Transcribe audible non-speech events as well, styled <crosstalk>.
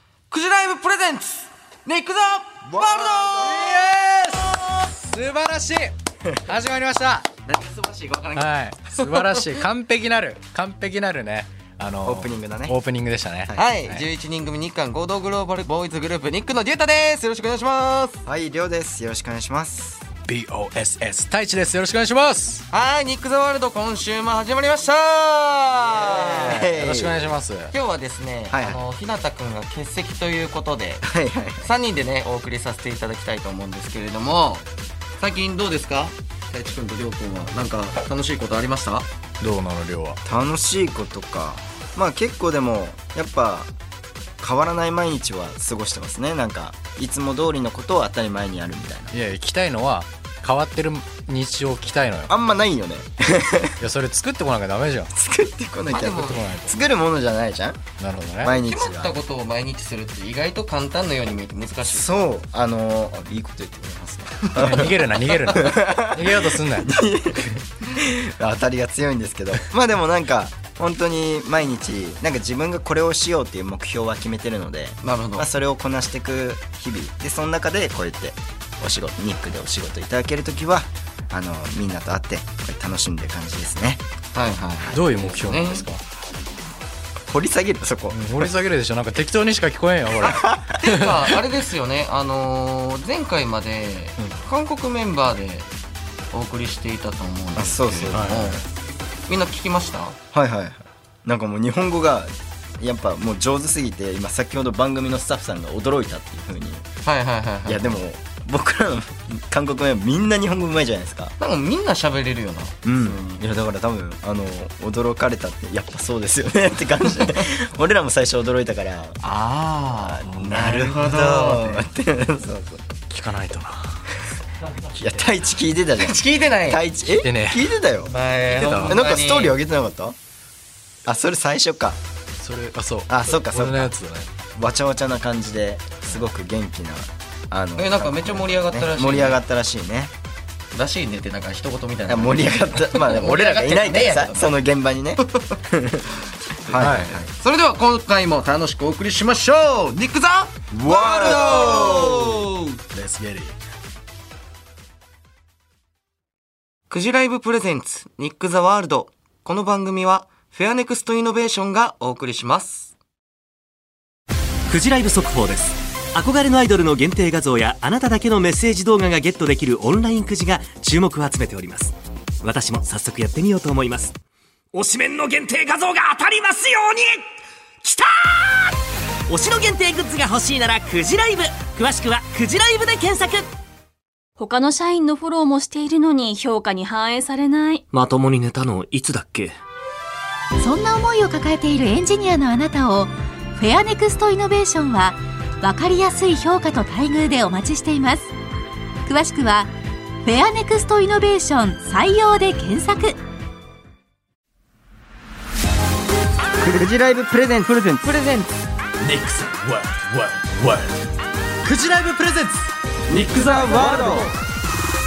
クジライブプレゼンツニック・ザ・ワール素晴らしい始まりましたド何が素晴らしいかわからないはい素晴ら <laughs> しい完璧なる完璧なるねあのオープニングだねオープニングでしたねはい、11人組日韓合同グローバルボーイズグループニックのデュータですよろしくお願いしますはい、りょうです。よろしくお願いします。 BOSS 太一ですよろしくお願いしますはいニック・ザ・ワールド今週も始まりましたイエーイよろしくお願いします今日はですね、はいはいあの日向くんが欠席ということではいはい。 3人でねお送りさせていただきたいと思うんですけれども最近どうですか太一くんとりょうくんはなんか楽しいことありましたどうなの量は楽しいことか。まあ結構でも、やっぱ、変わらない毎日は過ごしてますね。なんか、いつも通りのことを当たり前にやるみたいな。いや行きたいのは変わってる日常を着たいのよあんまないよね。 <laughs> いやそれ作ってこなきゃダメじゃん作ってこなきあでゃも。作ってこないと作るものじゃないじゃんなるほどね毎日決まったは。ことを毎日するって意外と簡単なように見えて難しいそう、あのーあいいこと言ってくれますね。 <laughs> 逃げるな逃げる <laughs> な逃げようとすんなよ当たりが強いんですけどまあでもなんか本当に毎日なんか自分がこれをしようっていう目標は決めてるので、なるほどまあ、それをこなしていく日々でその中でこうやってお仕事ニックでお仕事いただける時はあのみんなと会ってこれ楽しんでる感じですねはいはいどういう目標なんですか、掘り下げるそこ掘り下げるでしょなんか適当にしか聞こえんよこれてかあれですよね <laughs> あのー前回まで韓国メンバーでお送りしていたと思うんであすそうそう、はいみんな聞きましたはいはいはいなんかもう日本語がやっぱもう上手すぎて今先ほど番組のスタッフさんが驚いたっていうふうにはいはいはいはいいやでも僕らの <laughs> 韓国メンバーみんな日本語うまいじゃないですかなんかみんな喋れるよなうん、いやだから多分あの驚かれたってやっぱそうですよねって感じ <laughs> で俺らも最初驚いたからああなる <laughs> ほどって <laughs> そうそう聞かないとないや太一聞いてたじゃん聞いてない太一えてねえ聞いてたよ前たほんまえになんかストーリー上げてなかったあそれ最初かそれあそうあそっかそっ俺かのやつだねわちゃわちゃな感じですごく元気なあのえなんかめっちゃ盛り上がったらしいねね盛り上がったらしいねらしいねってなんか一言みたいないや盛り上がったまあでも俺らがいないから盛り上がってねえやけ <laughs> さどその現場にねはいはいはいそれでは今回も楽しくお送りしましょうニック・ザ・ワールド Let's get it クジライブプレゼンツニック・ザ・ワールドこの番組はフェアネクストイノベーションがお送りしますフジライブ速報です憧れのアイドルの限定画像やあなただけのメッセージ動画がゲットできるオンラインくじが注目を集めております私も早速やってみようと思います推しメンの限定画像が当たりますようにきたー推しの限定グッズが欲しいならくじライブ詳しくはくじライブで検索他の社員のフォローもしているのに評価に反映されない。まともに寝たのいつだっけそんな思いを抱えているエンジニアのあなたをフェアネクストイノベーションは分かりやすい評価と待遇でお待ちしています詳しくはフェアネクストイノベーション採用で検索フジライブプレゼンツプレゼンツプレゼンツニックスワールワールフジライブプレゼンツニックザワールド